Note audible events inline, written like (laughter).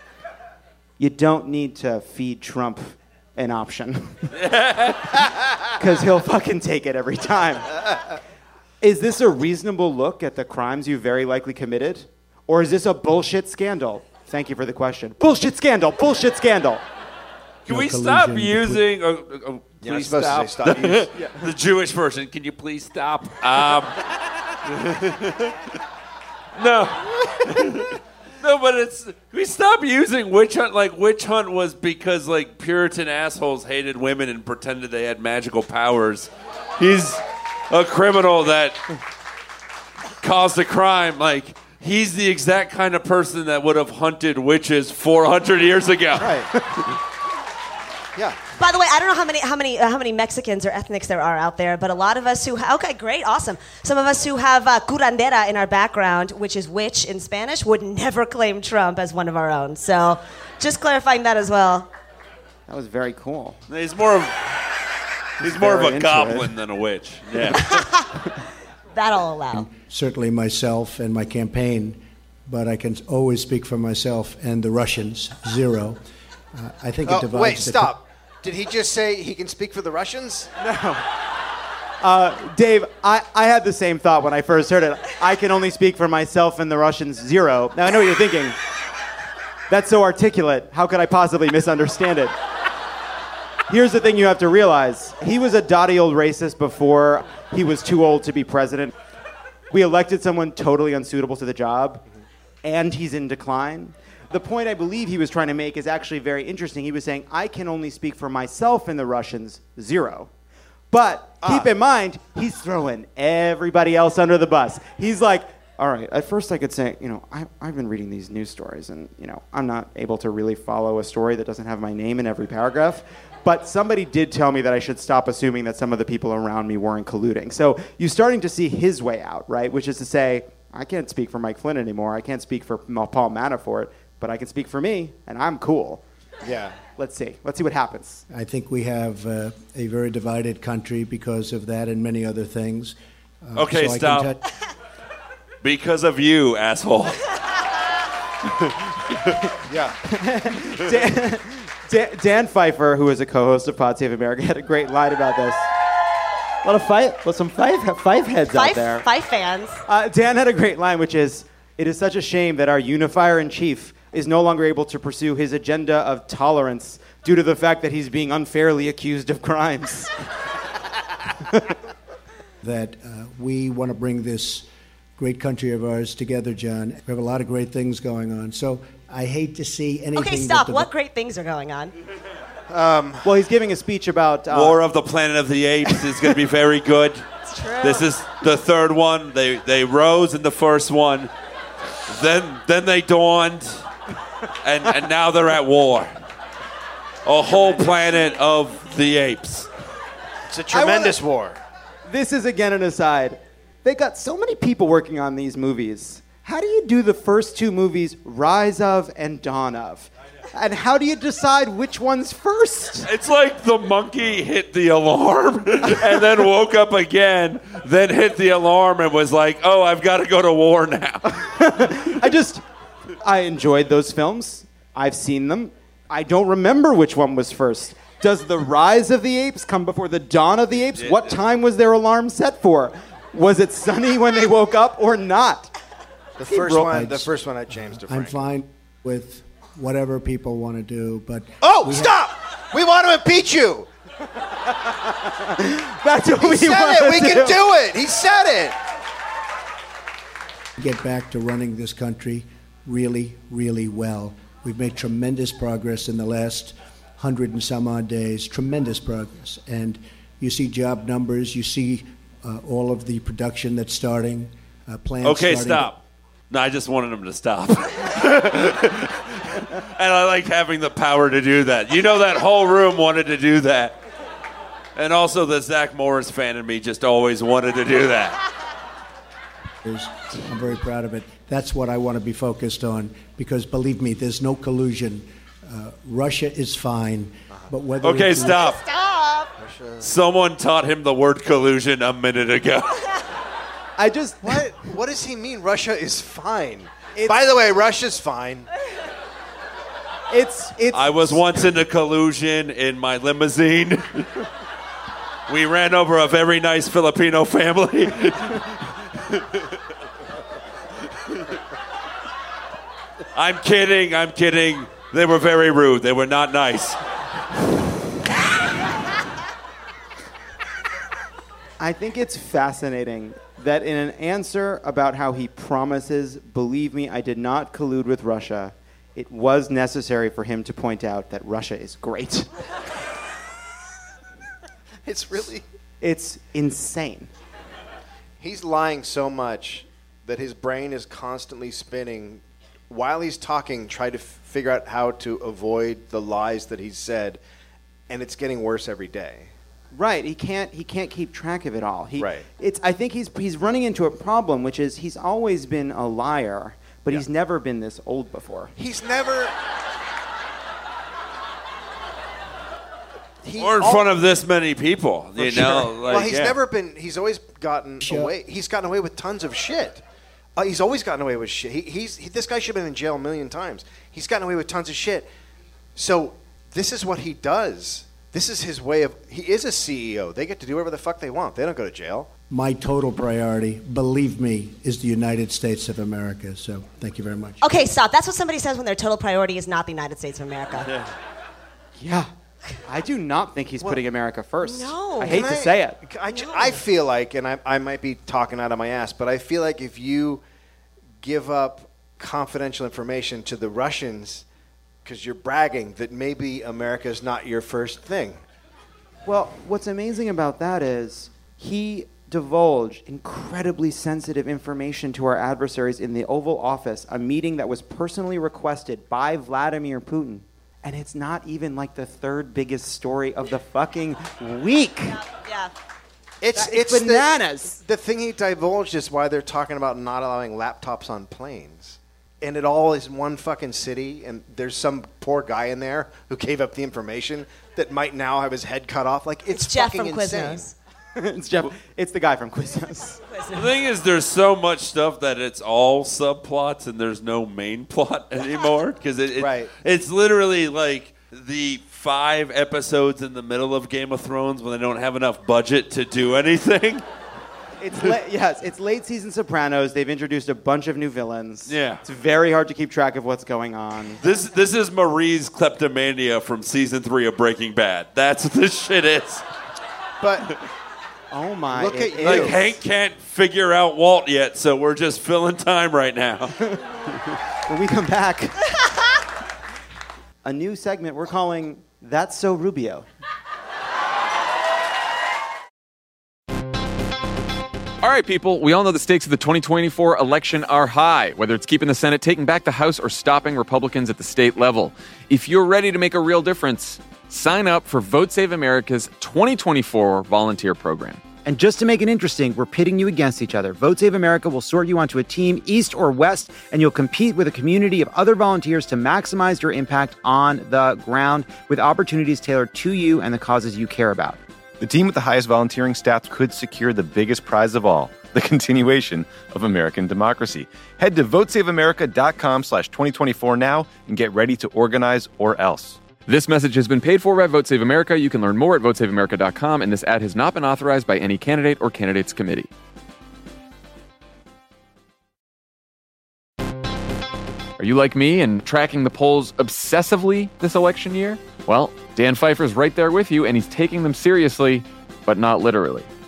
you don't need to feed Trump an option (laughs) because he'll fucking take it every time. Is this a reasonable look at the crimes you very likely committed? Or is this a bullshit scandal? Thank you for the question. Bullshit scandal, bullshit scandal. Can we stop using? Uh, uh, please stop. stop (laughs) the Jewish version. Can you please stop? Um, (laughs) no. No, but it's we stopped using witch hunt. Like witch hunt was because like Puritan assholes hated women and pretended they had magical powers. he's a criminal that caused a crime. Like he's the exact kind of person that would have hunted witches 400 years ago. Right. (laughs) yeah. By the way, I don't know how many how many uh, how many Mexicans or ethnics there are out there, but a lot of us who okay, great, awesome. Some of us who have uh, curandera in our background, which is witch in Spanish, would never claim Trump as one of our own. So, just clarifying that as well. That was very cool. He's more of he's more of a goblin it. than a witch. Yeah. (laughs) That I'll allow. Certainly myself and my campaign, but I can always speak for myself and the Russians, zero. Uh, I think it Oh, divides wait, the stop. Did he just say he can speak for the Russians? No. Uh, Dave, I, I had the same thought when I first heard it. I can only speak for myself and the Russians, zero. Now, I know what you're thinking. That's so articulate. How could I possibly misunderstand it? Here's the thing you have to realize he was a dotty old racist before he was too old to be president. We elected someone totally unsuitable to the job, and he's in decline. The point I believe he was trying to make is actually very interesting. He was saying, I can only speak for myself and the Russians, zero. But ah. keep in mind, he's throwing everybody else under the bus. He's like, all right, at first I could say, you know, I, I've been reading these news stories, and, you know, I'm not able to really follow a story that doesn't have my name in every paragraph. But somebody did tell me that I should stop assuming that some of the people around me weren't colluding. So you're starting to see his way out, right? Which is to say, I can't speak for Mike Flynn anymore. I can't speak for Paul Manafort, but I can speak for me, and I'm cool. Yeah. Let's see. Let's see what happens. I think we have uh, a very divided country because of that and many other things. Uh, Okay, so stop. touch- because of you, asshole. (laughs) Yeah. Dan, Dan, Dan Pfeiffer, who is a co-host of Pod Save America, had a great line about this. A lot of five, well, some five, five heads out there. five fans. Uh, Dan had a great line, which is, "It is such a shame that our unifier in chief is no longer able to pursue his agenda of tolerance due to the fact that he's being unfairly accused of crimes." (laughs) that uh, we want to bring this great country of ours together, John. We have a lot of great things going on. So I hate to see anything. Okay, stop. divi- What great things are going on? well, he's giving a speech about uh, War of the Planet of the Apes is going to be very good. (laughs) It's true. This is the third one. They they rose in the first one, then then they dawned, and and now they're at war. A whole planet of the apes. It's a tremendous war. This is again an aside. They got so many people working on these movies. How do you do the first two movies, Rise of and Dawn of? And how do you decide which one's first? It's like the monkey hit the alarm (laughs) and then woke up again, then hit the alarm and was like, "Oh, I've got to go to war now." (laughs) I just, I enjoyed those films. I've seen them. I don't remember which one was first. Does the Rise of the Apes come before the Dawn of the Apes? What time was their alarm set for? Was it sunny when they woke up or not? The first bro- one, the first one I changed to I'm fine with whatever people want to do, but Oh, we have- stop! We want to impeach you. (laughs) That's what He we said wanna it. We can do it. He said it. get back to running this country really, really well. We've made tremendous progress in the last hundred and some odd days, tremendous progress. And you see job numbers, you see uh, all of the production that's starting, uh, plants Okay, starting. stop. No, I just wanted him to stop. (laughs) and I like having the power to do that. You know, that whole room wanted to do that. And also, the Zach Morris fan in me just always wanted to do that. I'm very proud of it. That's what I want to be focused on because believe me, there's no collusion. Uh, Russia is fine, but whether Okay, it's- stop. Stop. Someone taught him the word collusion a minute ago. (laughs) I just What? What does he mean? Russia is fine. By the way, Russia's fine. it's it's I was once in a collusion in my limousine. (laughs) we ran over a very nice Filipino family. (laughs) I'm kidding, I'm kidding. They were very rude. They were not nice. I think it's fascinating that in an answer about how he promises, believe me, I did not collude with Russia, it was necessary for him to point out that Russia is great. (laughs) It's really. It's insane. He's lying so much that his brain is constantly spinning while he's talking, try to f- figure out how to avoid the lies that he's said, and it's getting worse every day. Right. He can't. He can't keep track of it all. He, Right. It's. I think he's he's running into a problem, which is he's always been a liar, but he's never been this old before. He's never. He or in al- front of this many people, you sure. know. Like, well, he's yeah. never been. He's always gotten Sure. away. He's gotten away with tons of shit. Uh, he's always gotten away with shit. He, he's he, this guy should have been in jail a million times. He's gotten away with tons of shit. So this is what he does. This is his way of. He is a CEO. They get to do whatever the fuck they want. They don't go to jail. My total priority, believe me, is the United States of America. So thank you very much. Okay, stop. That's what somebody says when their total priority is not the United States of America. Yeah. I do not think he's putting America first. No. I hate Can to say it. I, ju- I feel like, and I, I might be talking out of my ass, but I feel like if you give up confidential information to the Russians because you're bragging that maybe America is not your first thing. Well, what's amazing about that is he divulged incredibly sensitive information to our adversaries in the Oval Office, a meeting that was personally requested by Vladimir Putin. And it's not even like the third biggest story of the fucking week. Yeah. It's That- it's it's the- bananas. The, thing he divulged is why they're talking about not allowing laptops on planes. And it all is one fucking city, and there's some poor guy in there who gave up the information that might now have his head cut off. Like it's, It's Jeff fucking from insane. Quiznos. (laughs) it's Jeff. It's the guy from Quiznos. The thing is, there's so much stuff that it's all subplots and there's no main plot (laughs) anymore because it, it- Right. it's literally like the five episodes in the middle of Game of Thrones when they don't have enough budget to do anything. (laughs) It's la- yes, it's late season Sopranos. They've introduced a bunch of new villains. Yeah. it's very hard to keep track of what's going on. This this is Marie's kleptomania from season three of Breaking Bad. That's what this shit is. But Oh my! Look it at- Like is. Hank can't figure out Walt yet, so we're just filling time right now. (laughs) When we come back, (laughs) a new segment we're calling "That's So Rubio." All right, people, we all know the stakes of the 2024 election are high, whether it's keeping the Senate, taking back the House, or stopping Republicans at the state level. If you're ready to make a real difference, sign up for Vote Save America's 2024 volunteer program. And just to make it interesting, we're pitting you against each other. Vote Save America will sort you onto a team, east or west, and you'll compete with a community of other volunteers to maximize your impact on the ground with opportunities tailored to you and the causes you care about. The team with the highest volunteering stats could secure the biggest prize of all, (laughs) the continuation of American democracy. Head to votesaveamerica.com slash 2024 now and get ready to organize or else. This message has been paid for by Vote Save America. You can learn more at votesaveamerica.com, and this ad has not been authorized by any candidate or candidates committee. Are you like me and tracking the polls obsessively this election year? Well, Dan Pfeiffer's right there with you, and he's taking them seriously, but not literally.